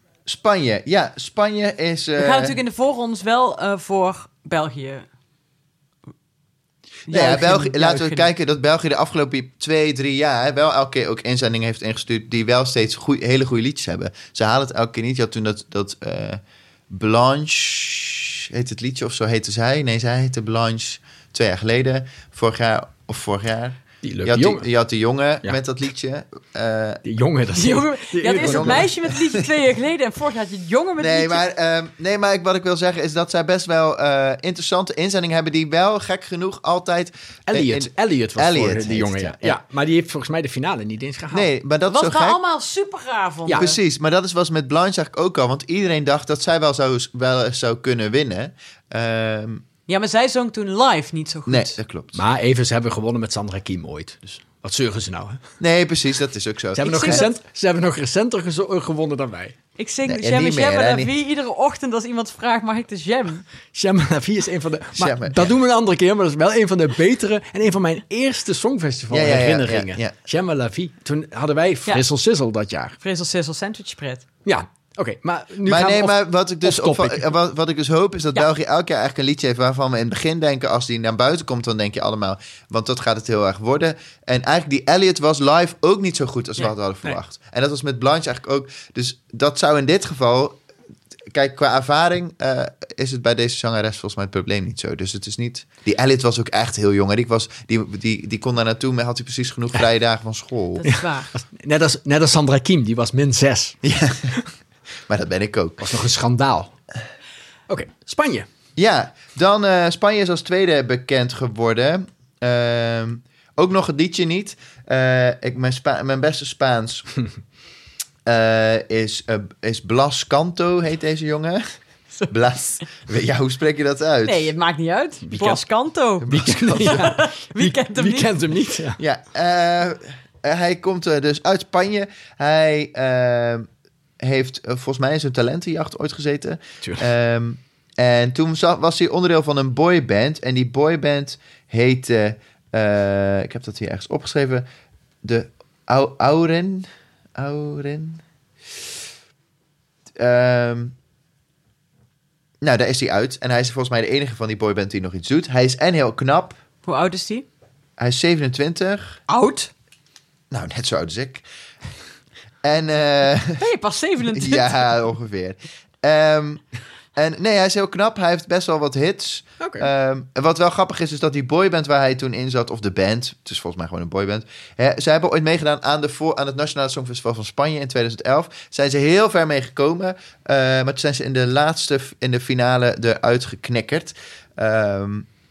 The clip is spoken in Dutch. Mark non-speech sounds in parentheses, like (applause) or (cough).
Spanje. Ja, Spanje is... eh, We gaan natuurlijk in de voorrondes wel eh, voor België. Nou ja, Juichen, België, laten we juichen. kijken dat België de afgelopen twee, drie jaar wel elke keer ook inzendingen heeft ingestuurd die wel steeds goeie- hele goede liedjes hebben. Ze halen het elke keer niet. Je had toen dat, dat eh, Blanche, heet het liedje of zo heette zij? Nee, zij heette Blanche twee jaar geleden, vorig jaar of vorig jaar. Die Je leuke had jongen. die, je had die jongen Ja. met dat liedje. eh, Die jongen, (laughs) dat is... (laughs) Die jongen, ja, dat is dat jongen. meisje met het liedje twee jaar geleden en vorig jaar had je het jongen met het nee, liedje. maar, ehm, nee, maar ik- wat ik wil zeggen is dat zij best wel eh, interessante inzendingen hebben die wel gek genoeg altijd... eh, Elliot. in- Elliot was Elliot voor heet die jongen, het, ja. ja. ja. maar die heeft volgens mij de finale niet eens gehaald. nee, maar dat is Wat zo we gek. allemaal super gaar vonden. Ja. Precies, maar dat is, was met Blanche eigenlijk ook al. Want iedereen dacht dat zij wel zou, wel eens zou kunnen winnen. Ehm, Ja, maar zij zong toen live niet zo goed. nee, dat klopt. Maar even, ze hebben gewonnen met Sandra Kiem ooit. Dus wat zeuren ze nou, hè? Ze Nee, precies, dat is ook zo. hebben, nog, zie dat- recent, ze hebben nog recenter gezo- eh, gewonnen dan wij. Ik zing Nee, de en Jam en niet meer, Jam hè, en wie iedere ochtend als iemand vraagt, mag ik de jam? Shemma Navi is een van de... Maar Shemma, dat ja. doen we een andere keer, maar dat is wel een van de betere... en een van mijn eerste Songfestival Ja, ja, ja, herinneringen. ja, ja. Shemma Lavi. Toen hadden wij Frissel Sizzle dat jaar. Frizzle Sizzle Sandwich Spread. Ja, oké. maar nu maar gaan we nee, of- maar wat ik, dus of topic. opva- eh, wat, wat ik dus hoop is dat Ja. België elk jaar eigenlijk een liedje heeft waarvan we in het begin denken, als die naar buiten komt, dan denk je allemaal, want dat gaat het heel erg worden. En eigenlijk die Elliot was live ook niet zo goed als we Nee, hadden nee. verwacht. En dat was met Blanche eigenlijk ook. Dus dat zou in dit geval kijk, qua ervaring eh, is het bij deze zangeres volgens mij het probleem niet zo. Dus het is niet... Die Elliot was ook echt heel jong. En ik was, die, die, die kon daar naartoe, maar had hij precies genoeg vrije dagen van school. Dat is waar. Net als, net als Sandra Kim, die was min 6. Maar dat ben ik ook. was nog een schandaal. Oké, Spanje. Ja, dan eh, Spanje is als tweede bekend geworden. Ehm, ook nog het liedje niet. Eh, ik, mijn, Spa- mijn beste Spaans eh, is, eh, is Blas Canto, heet deze jongen. Blas. Ja, hoe spreek je dat uit? Nee, het maakt niet uit. Blas Kanto. Blas Canto. (laughs) Wie kent hem Wie niet? kent hem niet? Ja. Ja, eh, hij komt eh, dus uit Spanje. Hij eh, heeft eh, volgens mij in zijn talentenjacht ooit gezeten. Tuurlijk. Ehm, en toen za- was hij onderdeel van een boyband. En die boyband heette... eh, ik heb dat hier ergens opgeschreven. De Au- Auren. Auren. Ehm, nou, daar is hij uit. En hij is volgens mij de enige van die boyband die nog iets doet. Hij is en heel knap. Hoe oud is die? Hij is 27. Oud? Nou, net zo oud als ik. En eh, Ben je pas 27? (laughs) ja, ongeveer. Ehm, en nee, hij is heel knap. Hij heeft best wel wat hits. Oké. Ehm, en wat wel grappig is, is dat die boyband waar hij toen in zat, of de band, het is volgens mij gewoon een boyband. Hè, zij hebben ooit meegedaan aan, de voor, aan het Nationale Songfestival van Spanje in 2011. Zijn ze heel ver mee gekomen, eh, maar toen zijn ze in de laatste, f- in de finale eruit geknekkerd. Ehm,